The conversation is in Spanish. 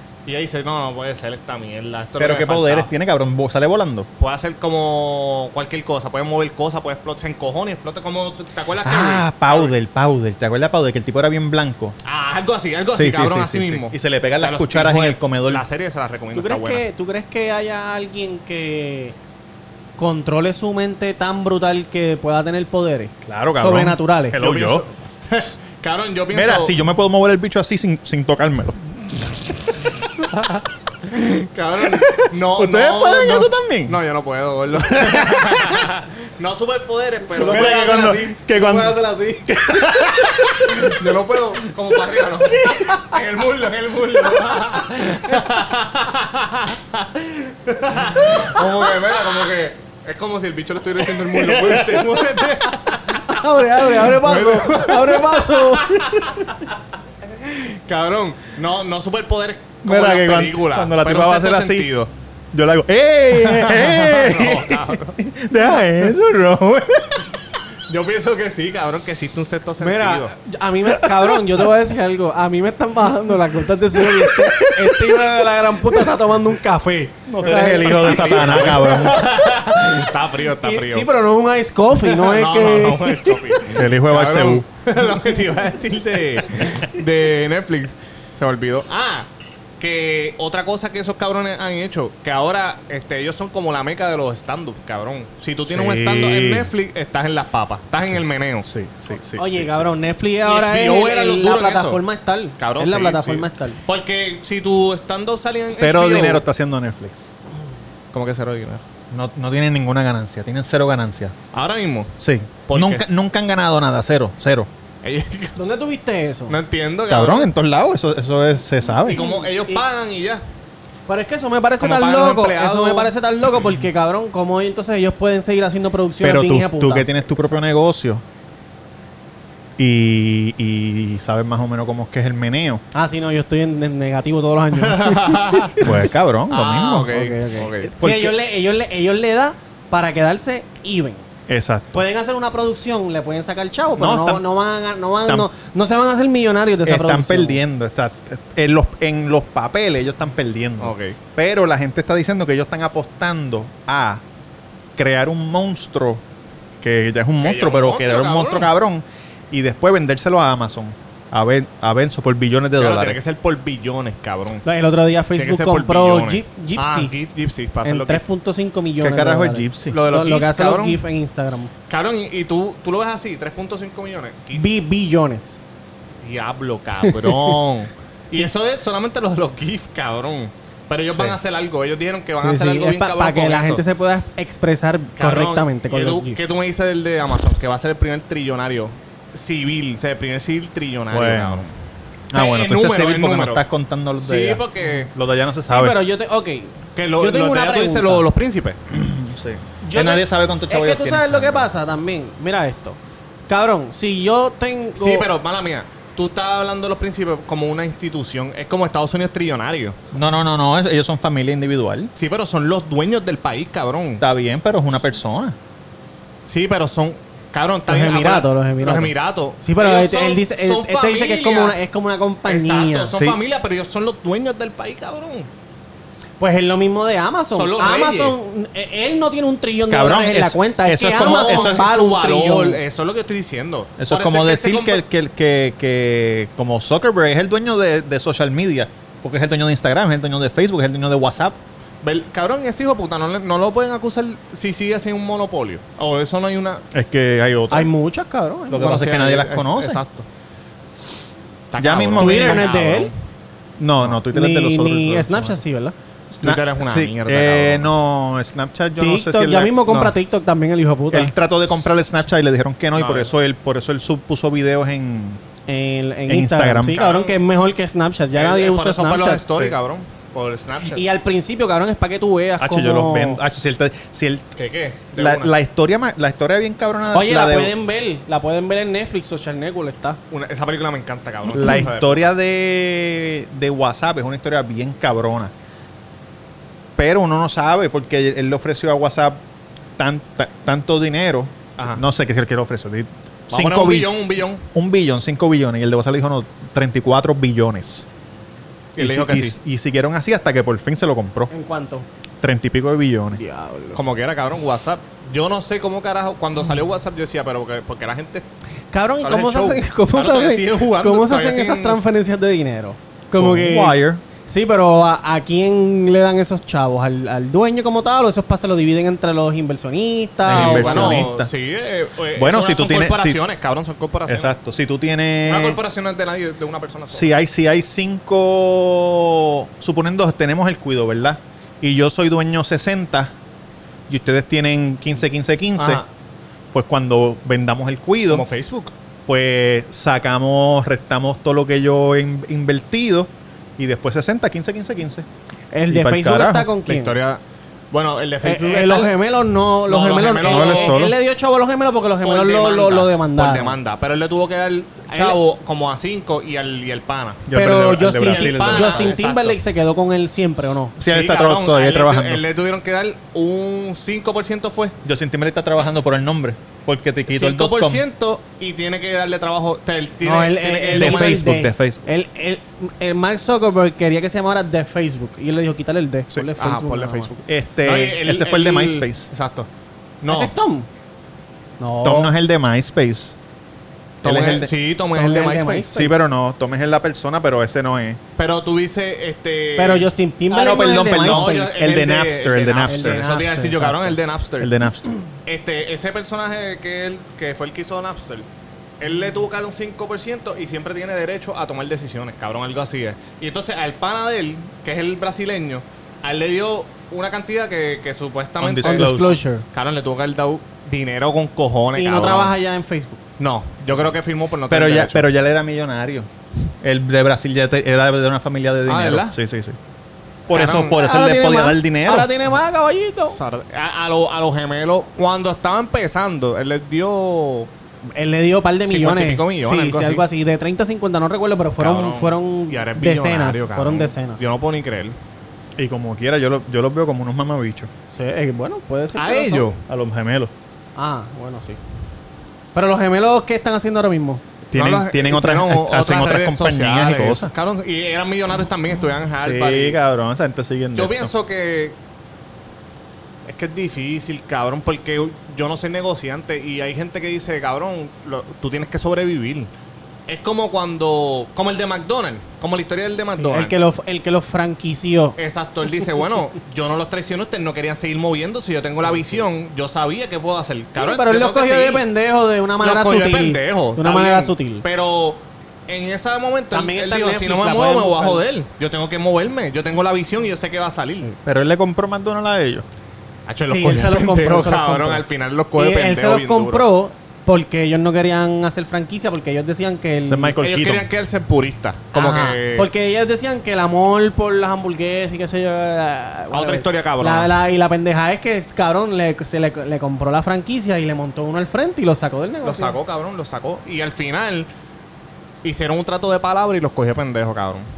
Y ella dice, no, no puede ser esta mierda. Esto es lo Pero que qué me poderes faltaba". tiene, cabrón. Vo- Sale volando. Puede hacer como cualquier cosa. Puede mover cosas, puede explotar. Se encojona y explota como... ¿Te acuerdas Ah, que...? Powder, Powder. ¿Te acuerdas, Powder? Que el tipo era bien blanco. Ah, algo así, algo así, Sí, sí, cabrón, sí, así sí, sí. mismo. Y se le pegan las Pero cucharas tipo en el de- comedor. La serie se la recomiendo, ¿Tú crees, está buena. que, ¿Tú crees que haya alguien que controle su mente tan brutal que pueda tener poderes? Claro, cabrón. Sobrenaturales. Hello, yo. pienso- Cabrón, yo pienso... Mira, si yo me puedo mover el bicho así sin, sin tocármelo. Cabrón, no. ¿Ustedes no, pueden no. eso también? No, yo no puedo, gordo. no superpoderes, pero. Mira puedo que hacer cuando- así. que No cuando- puedo hacer así. yo no puedo, como para arriba, no. En el muslo, en el muslo. como que, mira, como que. Es como si el bicho le estuviera diciendo el muslo. Muévete, muévete. Abre, abre, abre paso. abre paso. Cabrón, no, no superpoderes como Mira en que las cuando- películas. cuando la pero tipa un va a hacer sexto así. sentido. Yo le hago, ¡Ey! ¡Ey! Deja eso, Robert. Yo pienso que sí, cabrón, que existe un sexto sentido. Mira, a mí me, cabrón, yo te voy a decir algo. A mí me están bajando las cuentas de suelo y este, este hijo de la gran puta está tomando un café. No tú eres el hijo de Satanás, cabrón. Está frío, está Y- frío. sí, pero no es un ice coffee, no es que. no, no, es Coffee. El hijo de Barcebú. Cabrón, Lo que te iba a decir de, de Netflix. Se me olvidó. Ah, que otra cosa que esos cabrones han hecho, que ahora este, ellos son como la meca de los stand-up, cabrón. Si tú tienes un Sí. stand-up en Netflix, estás en las papas, estás en el meneo. Sí, sí, sí. Oye, sí, cabrón, Netflix ahora es, HBO era el- lo duro la en eso. plataforma Star. Cabrón, es la sí, plataforma sí. Star. Porque si tu stand-up sale en Cero HBO, dinero está haciendo Netflix. ¿Cómo que cero dinero? No, no tienen ninguna ganancia, tienen cero ganancia. Ahora mismo. Sí. ¿Por Nunca, qué? nunca han ganado nada, cero, cero. ellos- ¿Dónde tuviste eso? no entiendo, Cabrón, cabrón. en todos lados, eso, eso es- se Y sabe. como ellos pagan y ya. Pero es que eso me parece Como tan pagan los loco. empleados. Eso me parece tan loco porque, cabrón, como entonces ellos pueden seguir haciendo producciones Pero bien hija tú, tú puta? que tienes tu propio negocio y, y sabes más o menos cómo es que es el meneo, Ah, sí, no, yo estoy en, en negativo todos los años. pues cabrón, lo mismo. Ah, ok, Ok, ok. sí, Porque- ellos le, ellos, le, ellos le da para quedarse even. Exacto. Pueden hacer una producción, le pueden sacar chavo, pero No, no, están- no van a, no, van, están- no, no se van a hacer millonarios de esa Están producción. perdiendo, está, en, los, en los papeles ellos están perdiendo. Ok. Pero la gente está diciendo que ellos están apostando a crear un monstruo que ya es un monstruo, ya es un pero que era un monstruo, monstruo cabrón. Y después vendérselo a Amazon. A, Ben- a Benzo por billones de Claro, tiene que dólares. ser por billones, cabrón. El otro día Tiene que Facebook ser por compró billones. Jeep, Ah, Gypsy Gip- Gypsy, para hacer en lo que 3.5 millones. ¿Qué de carajo es dólares. Gypsy? Lo de Lo, los lo que GIFs, hace cabrón. los GIF en Instagram. Cabrón, y, y tú, tú lo ves así, 3.5 millones. Qué Bi- billones. diablo, cabrón. y eso es solamente los, los GIF, cabrón. Pero ellos van a hacer algo. Ellos dijeron que van a hacer algo bien para cabrón que con la eso. gente se pueda expresar Cabrón, correctamente con ¿y los tú- GIF. ¿Qué tú me dices del de Amazon? Que va a ser el primer trillonario civil. O sea, el primer civil trillonario, Bueno. cabrón. Ah, Sí, bueno, el tú dices número, civil el porque no número. estás contando los de Sí, allá. porque... Los de allá no se Sí, sabe. pero yo te. Ok. Que lo, Yo los tengo de una allá tú dices pregunta. los, los príncipes. Sí. Yo Que te- nadie sabe cuánto Es chavo que ellos tú tienen. sabes lo que pasa también. Mira esto. Cabrón, si yo tengo. Sí, pero, mala mía, tú estás hablando de los príncipes como una institución. Es como Estados Unidos trillonario. No, no, no, no. es- Ellos son familia individual. Sí, pero son los dueños del país, cabrón. Está bien, pero es una persona. Sí, pero son. Cabrón, está Los bien, Emiratos, acuérdate, los Emiratos. Los Emiratos. Sí, pero Ellos él, son- él dice, él- son este dice que es como una, familia. es como una compañía. Exacto, son Sí. familia, pero ellos son los dueños del país, cabrón. Pues es lo mismo de Amazon. Son los Amazon, eh, él no tiene un trillón de Cabrón, dólares en la eso- cuenta. Es eso que es como- Amazon eso es vale su un valor. trillón. Eso es lo que estoy diciendo. Eso Por es como se decir que, compa- que, que, que como Zuckerberg es el dueño de, de social media, porque es el dueño de Instagram, es el dueño de Facebook, es el dueño de WhatsApp. Vel- Cabrón, ese hijo de puta no, le- no lo pueden acusar si sigue siendo un monopolio. O eso no hay una. Es que hay otro. Hay muchas, cabrón. Lo que pasa es que nadie las eh, conoce. Exacto. Está Ya cabrón. mismo Twitter viene- no es de él. No, no, Twitter es de Ni, los otros. ni los- Snapchat sí, ¿verdad? Twitter es una sí, mierda, Eh, cabrón. no, Snapchat yo no sé TikTok, si él ya la- mismo compra no. TikTok también el hijo de puta. Él trató de comprar el Snapchat y le dijeron que no, y No, por eh. eso él, por eso él sub- puso videos en. en, en Instagram. en Instagram. Sí, cabrón, que es mejor que Snapchat. Ya Eh, nadie eh, usa por eso fue Snapchat. los Sí. stories, cabrón. Por Snapchat. Y al principio, cabrón, es para que tú veas H, cómo... yo los vendo. H, si él, te- si él- ¿Qué qué? De la, una. la historia ma- Ah, la historia bien cabrona Oye, la, de pueden ver. La pueden ver en Netflix o Charnecul está. Una- esa película me encanta, cabrón. La Tú sabes. historia de, de WhatsApp es una historia bien cabrona. Pero uno no sabe porque él le ofreció a WhatsApp tan- ta- tanto dinero. Ajá. No sé qué es el que le ofreció. di- Vamos a poner cinco un bi- billón, un billón. Un billón, 5 billones. Y el de WhatsApp le dijo, no, 34 billones. Y le si- dijo que sí. y siguieron así hasta que por fin se lo compró. ¿En cuánto? 30 y pico de billones. Como que era, cabrón, WhatsApp. Yo no sé cómo carajo. Cuando salió WhatsApp, yo decía, pero porque, porque la gente. Cabrón, ¿y Sale cómo el se show. hacen, cómo Claro, se todavía hacen- siguen jugando, cómo se todavía hacen esas siguen- transferencias de dinero? Como Con que... Wire. Sí, pero ¿a, a quién le dan esos chavos? ¿Al, al dueño como tal? ¿O esos pases los dividen entre los inversionistas? Sí, o- inversionistas. Bueno, sí, eh, eh, Bueno, son- si tú son tienes- corporaciones, cabrón, son corporaciones. Exacto. Si tú Una tienes... corporación no es de nadie, de una persona sola. Si hay, si hay cinco, suponiendo tenemos el cuido, ¿verdad? Y yo soy dueño 60 y ustedes tienen 15, 15, 15, Ajá. pues cuando vendamos el cuido, Como Facebook. pues sacamos, restamos todo lo que yo he in- invertido y después 60, 15, 15, 15. ¿El Y de pa'l Facebook carajo, está con La quién? historia. Bueno, el de Eh, Facebook. eh, está- los gemelos no... Los No, los gemelos... gemelos- eh, No, él es solo. él le dio chavo a los gemelos porque los por gemelos lo, demanda, lo, lo Por demandaron. demanda. Pero él le tuvo que dar chavo como a 5 y al, y al pana. Yo pero el de- el de Justin, Brasil, el de Pan- Brasil. Justin Exacto. Timberlake se quedó con él siempre, ¿o no? Sí, él está tra- cabrón, todavía a él le tu- trabajando. él le tuvieron que dar un 5% fue. Justin Timberlake está trabajando por el nombre, porque te quitó el .com. 5% y tiene que darle trabajo. o sea, él tiene, No, él- tiene él- que- él de domina el Facebook, D. de Facebook. Él- él- el Mark Zuckerberg quería que se llamara The Facebook. Y él le dijo, quítale el D. Ponle Ajá, Facebook. ponle nada más. Facebook. Este, No, y él- ese fue el de él- MySpace. Exacto. No, ¿Ese es Tom? No. Tom no es el de MySpace. Tom Él es es el, el de- sí, Tom es el de MySpace. Sí, pero no, Tom es la persona, pero ese no es. Pero tú dices, este... Pero Justin Ah, Timberlake no, no, es perdón, el de perdón. MySpace. yo- El de Napster, el de Napster. Eso te iba a decir yo, Exacto. cabrón, el de Napster. El de Napster. Este, ese personaje que él, que fue el que hizo Napster, él le tuvo que dar un 5% y siempre tiene derecho a tomar decisiones, cabrón, algo así es. Y entonces al pana de él, que es el brasileño, a él le dio una cantidad que, que supuestamente... Undisclosed. Disclosure. Cabrón, le tuvo que haber dado dinero con cojones, Y no cabrón. trabaja ya en Facebook. No, yo creo que firmó por no Pero tener ya, derecho. pero ya él era millonario. El de Brasil ya te- era de una familia de Ah, dinero. ¿verdad? sí, sí, sí. Por Caramba. eso, por eso Ahora él le tiene podía más. dar dinero. Ahora tiene más, caballito. Sar- A, a lo- a los gemelos, cuando estaba empezando, él les dio... Él le dio un par de 50 y millones. pico millones, sí, algo sí, algo así. De 30 a 50, no recuerdo, pero fueron, cabrón, fueron y ahora es decenas. billonario, cabrón. Fueron decenas. Yo no puedo ni creer. Y como quiera, yo, lo- yo los veo como unos mamabichos. Sí, eh, bueno, puede ser. ¿A que lo son. ellos? A los gemelos. Ah, bueno, sí. Pero los gemelos, ¿qué están haciendo ahora mismo? Tienen, No, las- tienen otras, hicieron o- hacen otras redes compañías sociales. y cosas. Cabrón, y eran millonarios también, estudiaban en Harvard. Sí, cabrón, esa gente sigue en Yo esto. pienso que. Es que es difícil, cabrón, porque yo no soy negociante y hay gente que dice, cabrón, lo- tú tienes que sobrevivir. Es como cuando, como el de McDonald's, como la historia del de McDonald's. El que, lo, el que lo franquició. Exacto, él dice, bueno, yo no los traiciono, ustedes no querían seguir moviéndose, yo tengo la visión, yo sabía que puedo hacer. Cabrón, Sí, pero él yo lo tengo que cogió de seguir. pendejo de una manera Los cogió de sutil. pendejo, de una está manera bien, sutil. Pero en ese momento También él está en dijo, si Netflix, no me la muevo pueden me voy a buscar. joder. Yo tengo que moverme, yo tengo la visión y yo sé que va a salir. Pero él le compró McDonald's a ellos. Hacho, Sí, cogió él se los de compró, pendejo, se los cabrón, compró. al final los coge Y de pendejo él se los bien duro. compró porque ellos no querían hacer franquicia, porque ellos decían que el... Ese es Michael Ellos Keaton. querían quedarse puristas. Como Ajá, que. Porque ellos decían que el amor por las hamburguesas y qué sé yo... la- otra historia cabrona. La- la- y la pendeja es que, cabrón, le, se le, le compró la franquicia y le montó uno al frente y lo sacó del negocio. Lo sacó, cabrón, lo sacó. Y al final hicieron un trato de palabra y los cogió de pendejo, cabrón.